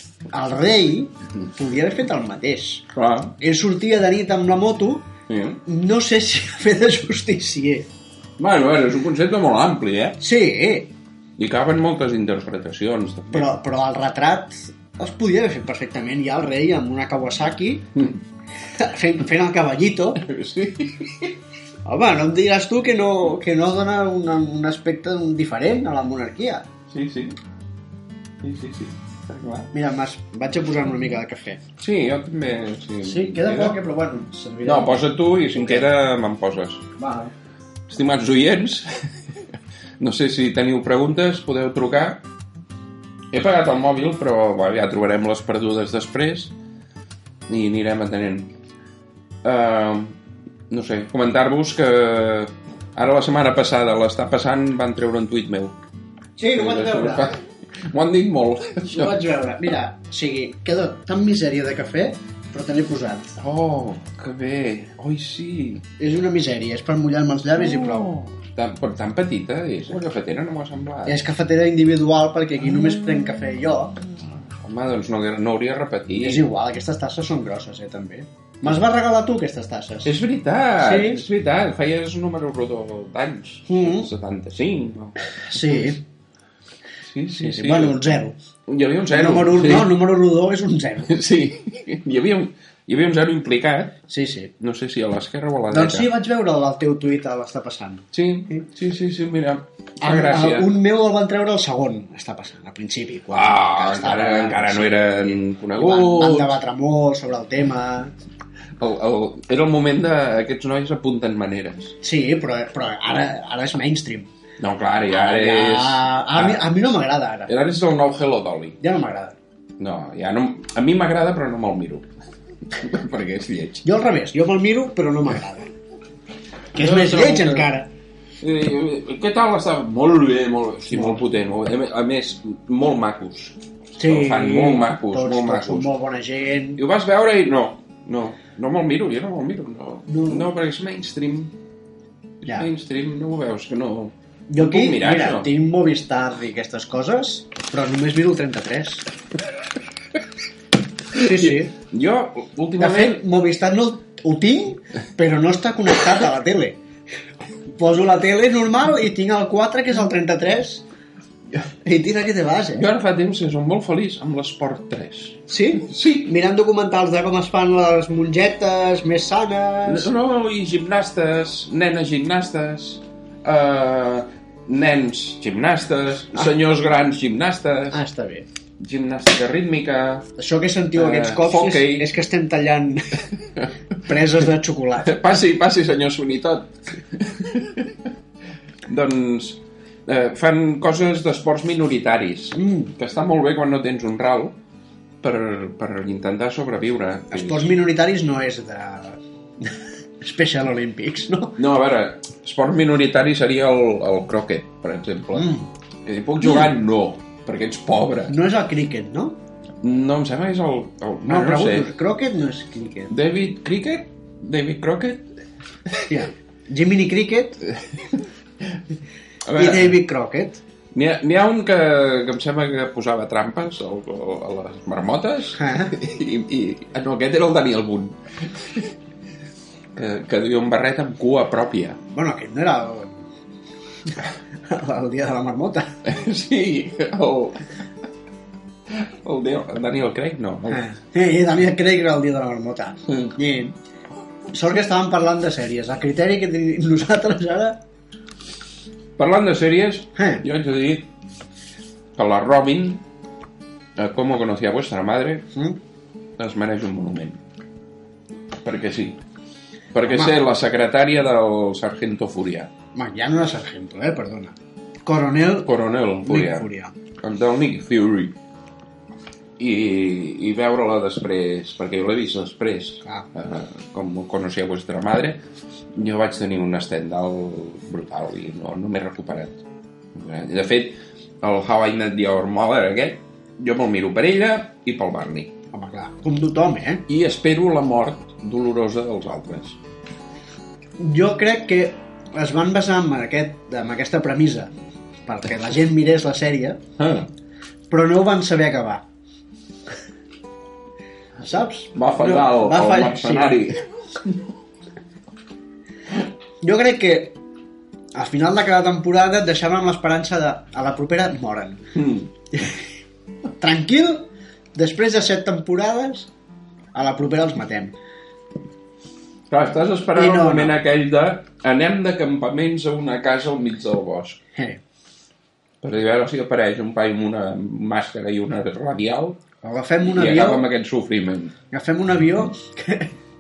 El rei podria haver fet el mateix. Clar, Ell sortia de nit amb la moto, sí. no sé si a fer de justicier. Bueno, a veure, és un concepte molt ampli, eh? Sí, eh, Hi caben moltes interpretacions, també. Però, però el retrat es podia haver fet perfectament. Hi ha el rei amb una Kawasaki fent, fent el cavallito. Sí. Home, no em diràs tu que no, que no dona un, un aspecte diferent a la monarquia. Sí, sí. Sí, sí, sí. Està clar. Mira, Mas, vaig a posar una mica de cafè. Sí, jo també... Sí, Sí, queda poc, eh, però bueno, servirà. No, posa tu i si em queda me'n poses. Va. Estimats oients, no sé si teniu preguntes, podeu trucar. He pagat el mòbil, però va, ja trobarem les perdudes després i anirem atenent. Uh, no sé, comentar-vos que ara la setmana passada, l'està passant, van treure un tuit meu. Sí, no ho vaig veure. M'ho han dit molt. No ho vaig veure. Mira, o sigui, queda tan misèria de cafè, però te l'he posat. Oh, que bé. Oi, sí. Oh. És una misèria, és per mullar-me els llavis i prou. Tan, però tan petita és. La cafetera no m'ho ha semblat. És cafetera individual perquè aquí només prenc cafè jo. Home, doncs no, no hauria repetit. És igual, aquestes tasses són grosses, eh, també. Me'ls vas regalar tu, aquestes tasses? És veritat, Sí. sí. és veritat. Feies un número rodó d'anys. Mhm. 75. No? Sí, Sí, sí, sí. Bueno, un zero. Hi havia un zero. número, sí. No, número rodó és un zero. Sí, hi havia, un, hi havia un zero implicat, Sí, sí. no sé si a l'esquerra o a la dreta. Doncs sí, vaig veure el teu tuit a l'està passant. Sí, sí, sí, sí mira. Ah, Fa gràcia. El- Un meu el van treure el segon, està passant, al principi. Quan Ah, encara, encara no eren Van, van coneguts. debatre molt sobre el tema. El, el, era el moment de... Aquests nois apunten maneres. Sí, però, però ara, ara és mainstream. No, clar, i ara és... A, mi, a mi no m'agrada, ara. Ara és el nou Hello Dolly. Ja no m'agrada. No, ja no... A mi m'agrada, però no me'l miro. Perquè és lleig. Jo al revés, jo me'l miro, però no m'agrada. Que és Jo més trobo lleig que- encara. Eh, què tal està? Molt bé, molt bé. Sí, molt potent. Molt bé. A més, molt macos. Sí, El fan molt macos, tots, molt tots són macos. molt bona gent. I ho vas veure i no, no, no me'l miro, jo no me'l miro. No, no. No. no perquè és mainstream. Ja. Ja. Mainstream, no ho veus, que no... Jo aquí, Puc mirar, mira, això? tinc Movistar i aquestes coses, però només miro el 33. Sí, sí. Jo, De últimament... fet, Movistar no ho tinc, però no està connectat a la tele. Poso la tele normal i tinc el 4, que és el 33, i tira que te vas, Jo eh? ara fa temps que som molt feliç amb l'Esport 3. Sí? Sí. Mirant documentals de com es fan les mongetes més sanes... No, no, i gimnastes, nenes gimnastes, eh, nens gimnastes, senyors grans gimnastes, Ah, està bé. gimnàstica rítmica... Això que sentiu Eh, aquests cops hockey. és, és que estem tallant preses de xocolata. Passi, passi, senyor Sunitot. doncs eh, fan coses d'esports minoritaris, Mm. que està molt bé quan no tens un ral per, per intentar sobreviure. Esports minoritaris no és de... Special Olympics, no? No, a veure, esport minoritari seria el, el croquet, per exemple. Mm. Que hi puc jugar? No, perquè ets pobre. No és el cricket, no? No, em sembla que és el... el No, Ah, no, no, sé. pregunto, croquet no és cricket. David Cricket? David Crockett? Hòstia, Jiminy Cricket A i veure, David Crockett. n'hi ha, n'hi ha un que, que em sembla que posava trampes al, al- a les marmotes Ah. i, i ah, no, aquest era el Daniel Boone que, que duia un barret amb cua pròpia Bueno, aquest no era el... el dia de la marmota. sí el, el, Deo- el Daniel Craig no el, Ah. Eh, Daniel Craig era el dia de la marmota. Mm. I... Sort que estàvem parlant de sèries. El criteri que tenim nosaltres ara... Parlant de sèries, Eh. jo haig de dir que la Robin, eh, a Como conocía vuestra madre, Mm? es mereix un monument. Perquè sí. Perquè Home. ser la secretària del Sargento Furià. Bueno, ja no era sargento, eh? Perdona. Coronel Coronel Nick Furià. Furia. Del Nick Fury. I, i veure-la després, perquè jo l'he vist després, Ah. eh, com coneixia vostra madre, jo vaig tenir un estendal brutal i no, no m'he recuperat. De fet, el How I Met Your Mother aquest, jo me'l miro per ella i pel Barney. Home, clar, com tothom, eh? I espero la mort dolorosa dels altres. Jo crec que es van basar en, aquest, en aquesta premissa perquè la gent mirés la sèrie, Ah. però no ho van saber acabar. Saps? Va fallar No, el, va el fall- mercenari. Sí. Jo crec que Al final de cada temporada et deixaven amb l'esperança de a la propera moren. Mm. Tranquil, després de set temporades, a la propera els matem. Clar, estàs esperant I no, no, el moment no. aquell de anem de campaments a una casa al mig del bosc Eh, per veure si apareix un paio amb una màscara i una radial agafem un i avió, acaba amb aquest sofriment. agafem un avió que,